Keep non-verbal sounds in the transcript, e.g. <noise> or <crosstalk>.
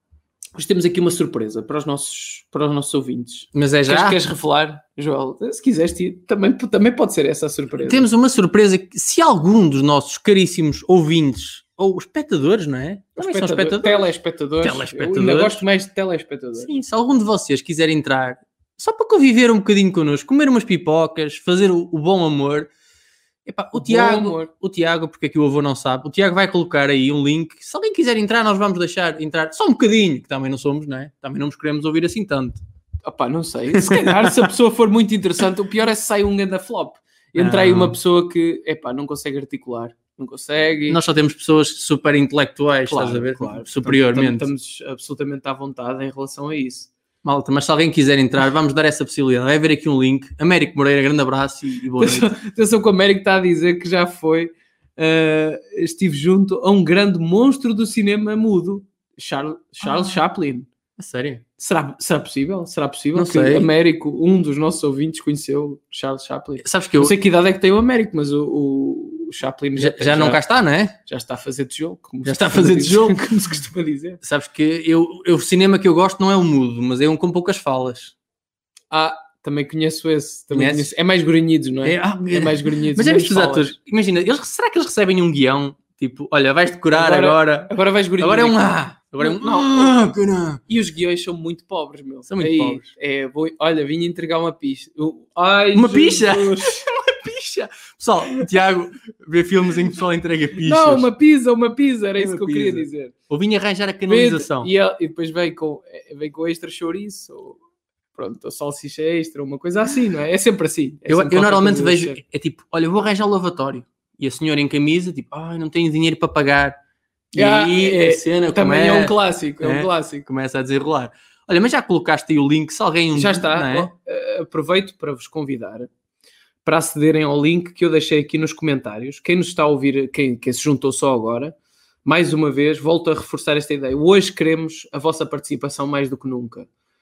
Hoje temos aqui uma surpresa para os nossos, para os nossos ouvintes. Mas é Queres, já. queres revelar, Joel? Se quiseres, ti- também, também pode ser essa a surpresa. Temos uma surpresa que, se algum dos nossos caríssimos ouvintes ou espectadores, não é? Os Também são espectadores. Telespectadores. Telespectadores. Eu ainda gosto mais de telespectadores. Sim, se algum de vocês quiser entrar, só para conviver um bocadinho connosco, comer umas pipocas, fazer o, o bom amor. Epá, o Bom Tiago, amor. o Tiago, porque aqui o avô não sabe, o Tiago vai colocar aí um link. Se alguém quiser entrar, nós vamos deixar entrar só um bocadinho, que também não somos, não é? Também não nos queremos ouvir assim tanto. Opá, não sei. Se calhar, se a pessoa for muito interessante, o pior é se sai um ganda flop. Entra aí Não. uma pessoa que, epá, não consegue articular. Não consegue. Nós só temos pessoas super intelectuais, Claro, estás a ver? claro. Superiormente. Estamos, estamos absolutamente à vontade em relação a isso. Malta, mas se alguém quiser entrar, vamos dar essa possibilidade. Vai haver aqui um link. Américo Moreira, grande abraço e, e boa noite. Atenção, atenção que o Américo está a dizer que já foi. eh, estive junto a um grande monstro do cinema mudo, Charles, Ah. Charles Chaplin. A sério? Será, será possível? Será possível Não que sei. Américo, um dos nossos ouvintes, conheceu Charles Chaplin? Sabes que eu Não sei que idade é que tem o Américo, mas o, o Chaplin já, já, já não cá está, não é? já está a fazer tijolo. como Já se está a costuma fazer dizer- <laughs> tijolo. como se costuma dizer. Sabes que eu, eu- o cinema que eu gosto não é o mudo, mas é um com poucas falas. Ah, também conheço esse. Também Conheces? conheço. É mais grunhido, não é? É, ah, É, mais grunhido. mas é menos visto os falas. atores. Imagina, eles, será que eles recebem um guião? Tipo, olha, vais decorar Agora- agora. Agora vais grunhido. Agora, é um ah, agora é um Não, ah, caralho. E os guiões são muito pobres, meu. São muito Aí, pobres. É, vou- olha, vim entregar uma picha. Eu- Ai, Uma Jesus. picha? <laughs> Picha! Pessoal, o Tiago vê filmes em que o pessoal entrega pichas. Não, uma pizza, uma pizza, era Uma isso que eu pizza. queria dizer. Ou vim arranjar a canalização. E, é ele- e depois vem com, eh, vem com extra chouriço, ou, pronto, ou salsicha extra, uma coisa assim, não é? É sempre assim. É Eu, sempre eu normalmente qualquer coisa vejo, é tipo, olha, vou arranjar o lavatório. E a senhora em camisa, tipo, ai, não tenho dinheiro para pagar. E Ah, aí é- a cena Também é um começa- clássico, é, um É. clássico. começa a desenrolar. Olha, mas já colocaste aí o link, se alguém... um- Já está. não é? Eh, Aproveito para vos convidar para acederem ao link que eu deixei aqui nos comentários. Quem nos está a ouvir, quem, quem se juntou só agora, mais uma vez, volto a reforçar esta ideia. Hoje queremos a vossa participação mais do que nunca.